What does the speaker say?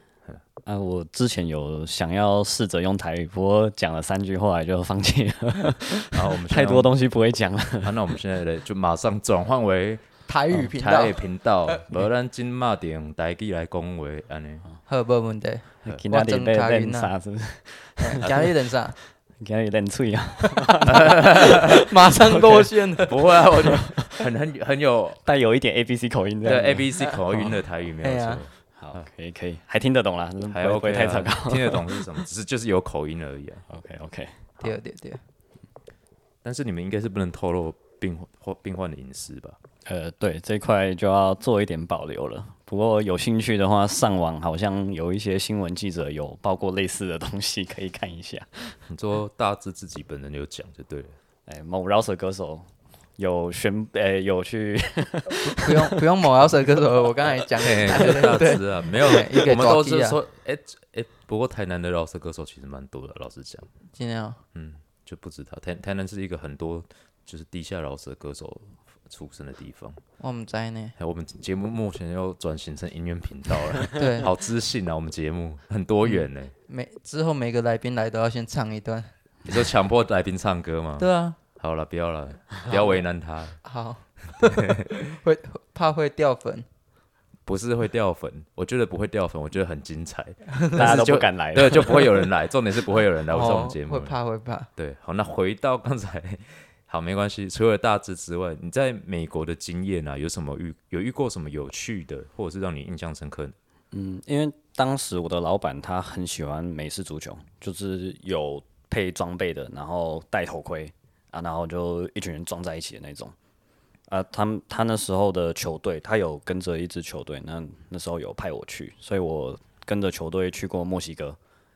啊，我之前有想要试着用台语，不过讲了三句，后来就放弃了， 然后我们现在太多东西不会 讲了。啊，那我们现在来就马上转换为哦台语频道台语，频道， 无咱今嘛得用台语来讲话安尼。好，没 问题。今天真被台语练呢啥是不是？讲你等啥？今天练脆啊，马上 落线 了。不会啊，我就很很很有带有一点 A B C 口音这对样子。 A B C 口音的台语没哎有呀错，好，嗯可以可以，还听得懂啦，还不会不 OK 会啊太糟糕。听得懂是什么，只是就是有口音而已啊。 OK OK，对对对，但是你们应该是不能透露病患病患的隐私吧？呃，对这一块就要做一点保留了。不过有兴趣的话，上网好像有一些新闻记者有报过类似的东西， 可以看一下。你说大致自己本人有讲 就对了。哎，某饶舌歌手有宣，呃，有 去，不用不用某饶舌歌手了，我刚才 讲哎嘿，的。嘿 就大致啊，没有，对一个我们都爪是机啊说，哎哎，不过台南的饶舌歌手其实蛮多的，老实讲。今天啊，嗯，就不止他，台台南是一个很多就是地下饶舌歌手出生的地方。 我们在呢。哎，我们节目目前要转型成音乐频道了， 对，好自信啊！我们节目很多元呢、每之后每个来宾来都要先唱一段。你说强迫来宾唱歌吗？ 对啊，好了，不要了，不要为难他， 好，会怕会掉粉。不是会掉粉，我觉得不会掉粉，我觉得很精彩，大家都就不敢来了。对，就不会有人来，重点是不会有人 来我上我们节目哎哦会了。怕会怕。对，好，那回到刚才，好，没关系。除了大致之外，你在美国的经验啊，有什么遇有遇过什么有趣的，或者是让你印象深刻的？嗯，因为当时我的老板他很喜欢美式足球，就是有配装备的，然后戴头盔啊，然后就一群人撞在一起的那种。啊，他们他那时候的球队，他有跟着一支球队，那那时候有派我去，所以我跟着球队去过墨西哥，